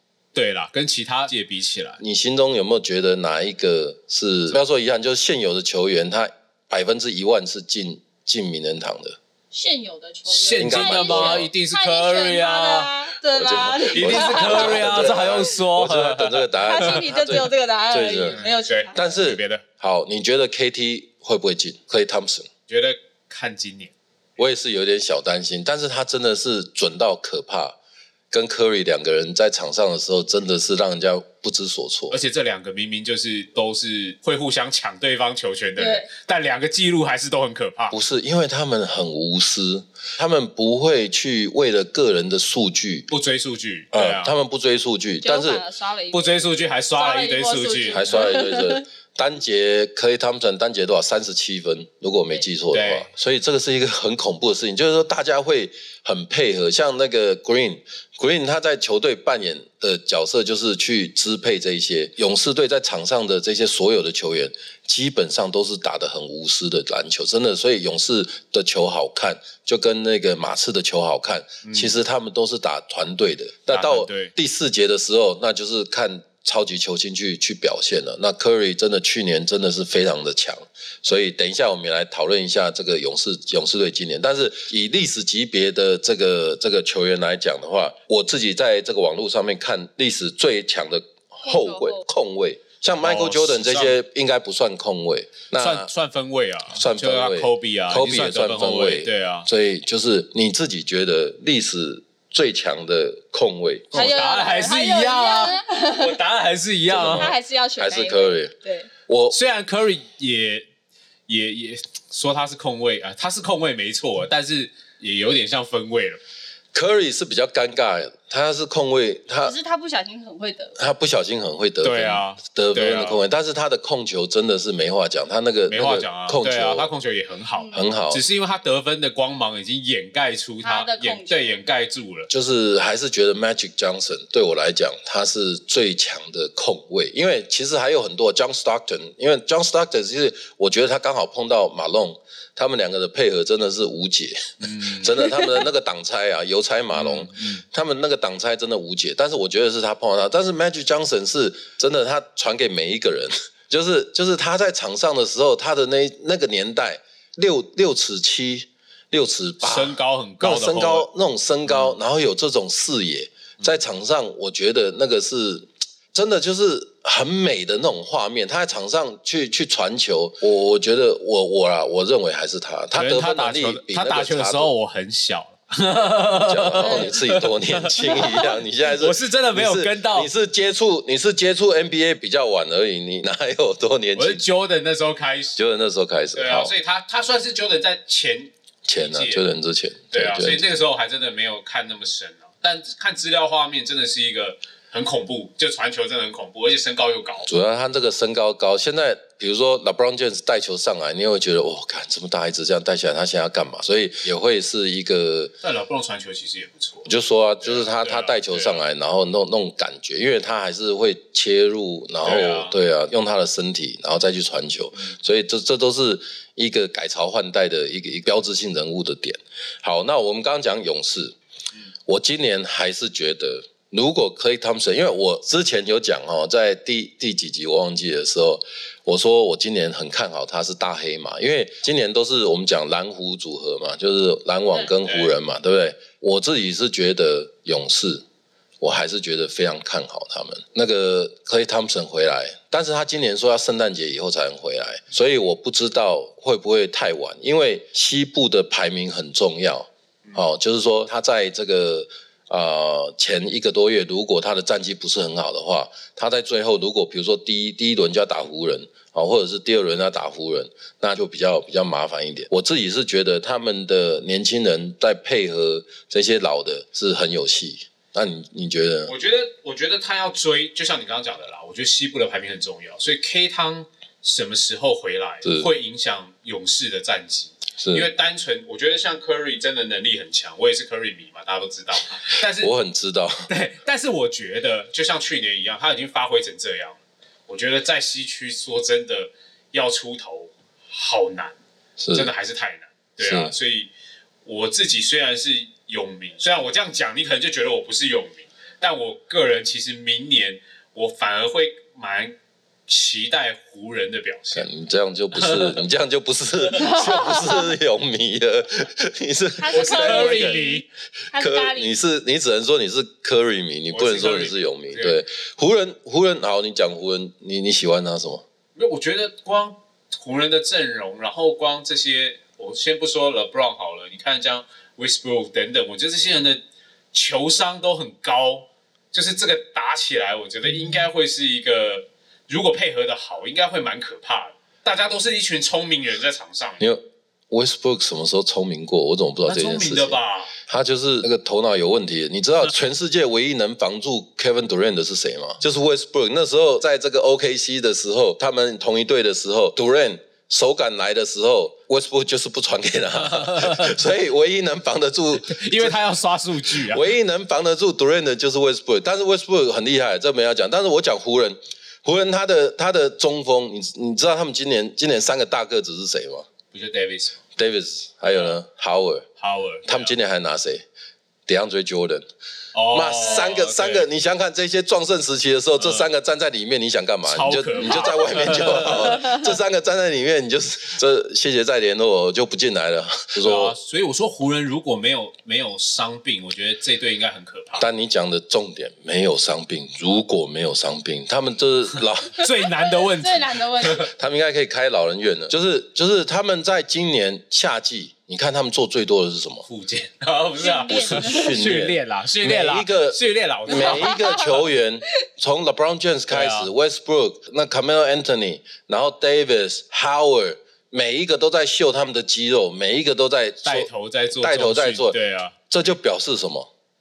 对啦，跟其他届比起来，你心中有没有觉得哪一个是不要说遗憾，就是现有的球员他百分之一万是进进名人堂的？现有的球员，现今的吗他一定是他选 Curry 啊他的啊，对吧？我一定是我 Curry 啊我这还用说我只在等这个答案。他心里就只有这个答案而已对对，没有其他。但是没别的，好，你觉得 KT 会不会进？Clay Thompson，觉得看今年我也是有点小担心，但是他真的是准到可怕，跟 Curry 两个人在场上的时候，真的是让人家不知所措而。且这两个明明就是都是会互相抢对方球权的人对，但两个记录还是都很可怕。不是因为他们很无私，他们不会去为了个人的数据，不追数据，对呃啊，，他们不追数据，结但果是反而刷了一不追数据还刷了一堆数刷了一波数据还刷了一堆分。单节 Clay Thompson 单节多少？三十七分，如果我没记错的话对。所以这个是一个很恐怖的事情，就是说大家会很配合。像那个 Green Green 他在球队扮演的角色就是去支配这一些勇士队在场上的这些所有的球员，基本上都是打得很无私的篮球，真的。所以勇士的球好看，就跟那个马刺的球好嗯看，其实他们都是打团队的。那打到团队第四节的时候，那就是看超级球星去去表现了。那 Curry 真的去年真的是非常的强，所以等一下我们也来讨论一下这个勇士勇士队今年。但是以历史级别的这个这个球员来讲的话，我自己在这个网络上面看历史最强的后卫控球后控卫，像 Michael 哦 Jordan 史这上些应该不算控卫，那算算分位啊，算就分要位 Kobe 啊，Kobe 已经也得算分后分卫，位，对啊。所以就是你自己觉得历史最强的控卫我还有哦答案还是一样啊，我答案还是一 样真的他吗啊。还是要选还是那一位 Curry，对，我虽然 Curry 也也也说他是控卫啊，他是控卫没错，啊但是也有点像分位了。 Curry 是比较尴尬的，他是控卫，他可是他不小心很会得他不小心很会得分，对啊得分对啊的控卫，但是他的控球真的是没话讲，他那个没话讲那啊，个控对球、啊，他控球也很嗯好，很好只，是因为他得分的光芒已经掩盖出他的控掩球对掩盖住了。就是还是觉得 Magic Johnson 对我来讲，他是最强的控卫，因为其实还有很多 John Stockton，因为 John Stockton 是我觉得他刚好碰到马龙，他们两个的配合真的是无解，嗯真的他们的那个挡拆啊， 邮差马龙，他们那个挡拆真的无解，但是我觉得是他碰到他，但是 Magic Johnson 是真的，他传给每一个人， 就是就是他在场上的时候，他的那那个年代六六尺七。六尺八，身高很那高种的身后卫嗯高，那种身高，然后有这种视野，在场上，我觉得那个是真的就是很美的那种画面。他在场上去去传球，我我觉得我我啦，我认为还是他，可能得他分打能力球的，比他那个打球的差时候我很小，多讲然 后你自己多年轻一样，你现在是我是真的没有你是跟到你是接触你是接触 NBA 比较晚而已，你哪有多年我是轻？ Jordan 那时候开始，就是那时候开始，对啊，好所以他他算是 Jordan 在前前呢理，解就人之前，对啊，就所以人之那个时候还真的没有看那么深啊，但看资料画面真的是一个很恐怖，就传球真的很恐怖，而且身高又高。主要他这个身高高，现在比如说 LeBron James 带球上来，你也会觉得哇，看这么大一只这样带起来，他现在要干嘛？所以也会是一个，但老布朗传球其实也不错我，就说啊，就是他、对啊他带球上来，然后弄弄感觉，因为他还是会切入，然后对啊嗯对啊，用他的身体，然后再去传球，所以这这都是一个改朝换代的一个一个标志性人物的点。好，那我们刚刚讲勇士，嗯我今年还是觉得，如果 Clay Thompson，因为我之前有讲哦，在第第几集我忘记的时候，我说我今年很看好他是大黑马，因为今年都是我们讲蓝湖组合嘛，就是篮网跟湖人嘛，对不对？我自己是觉得勇士。我还是觉得非常看好他们。那个 Clay Thompson 回来，但是他今年说要圣诞节以后才能回来，所以我不知道会不会太晚，因为西部的排名很重要。哦，就是说他在这个呃前一个多月，如果他的战绩不是很好的话，他在最后如果比如说第一第一轮就要打湖人，哦，或者是第二轮要打湖人，那就比较比较麻烦一点。我自己是觉得他们的年轻人在配合这些老的是很有戏。那你你觉得呢？我觉得，我觉得他要追，就像你刚刚讲的啦，我觉得西部的排名很重要，所以 K 汤什么时候回来是会影响勇士的战绩。因是为单纯，我觉得像 Curry 真的能力很强，我也是 Curry 迷嘛，大家都知 道。但是我很知道，对，但是我觉得就像去年一样，他已经发挥成这样了。我觉得在西区，说真的，要出头好难，是真的还是太难。对啊，所以我自己虽然是勇民，虽然我这样讲，你可能就觉得我不是勇民，但我个人其实明年我反而会蛮期待湖人的表现。看你这样就不是，你这样就不 是，就不是泳迷了，你是他我是是 Curry Curry 迷迷，他是咖科，喱你是你只能说你是科里迷，你我不能是说科你里是泳迷。对对，湖人湖人好，你讲湖人，你你喜欢他什么？因为我觉得光湖人的阵容，然后光这些，我先不说 LeBron 好了，你看像 Westbrook 等等，我觉得这些人的球商都很高，就是这个打起来，我觉嗯得应该会是一个，如果配合的好，应该会蛮可怕的。大家都是一群聪明人在场上，因为 Westbrook 什么时候聪明过？我怎么不知道蛮这聪件事明情的？吧？他就是那个头脑有问题。你知道全世界唯一能防住 Kevin Durant 的是谁吗？就是 Westbrook。那时候在这个 OKC 的时候，他们同一队的时候，Durant 手感来的时候，Westbrook 就是不传给他， 所以唯一能防得住因为他要刷数据 啊。唯一能防得住 Durant 的就是 Westbrook，但是 Westbrook 很厉害，这没要讲。但是我讲湖人，湖人他的他的中锋，你你知道他们今年今年三个大个子是谁吗不就 Davis、 ？Davis，还有呢，Howard， Howard，他们今年还拿谁 DeAndre Jordan，哦嗯那三个三个，，你想想看，这些壮盛时期的时候，这三个站在里面，你想干嘛？超你就可怕你就在外面就好 了。这三个站在里面，你就是这谢谢再联络，我就不进来了。就对对说，啊，所以我说湖人如果没有没有伤病，我觉得这队应该很可怕。但你讲的重点没有伤病，如果没有伤病，他们这老 最难的问题，最难 的问题，他们应该可以开老人院了。就是就是他们在今年夏季，你看他们做最多的是什么？附件啊，不是啊，不是训练训练啦，训练啦，每一个训练啦，我知每道一个球 员，从 LeBron James 开始、对啊 Westbrook，那 Camelo Anthony，然后 Davis、Howard，每一个都在秀他们的肌肉，每一个都在带头在做，带头在做对啊，这就表示什么？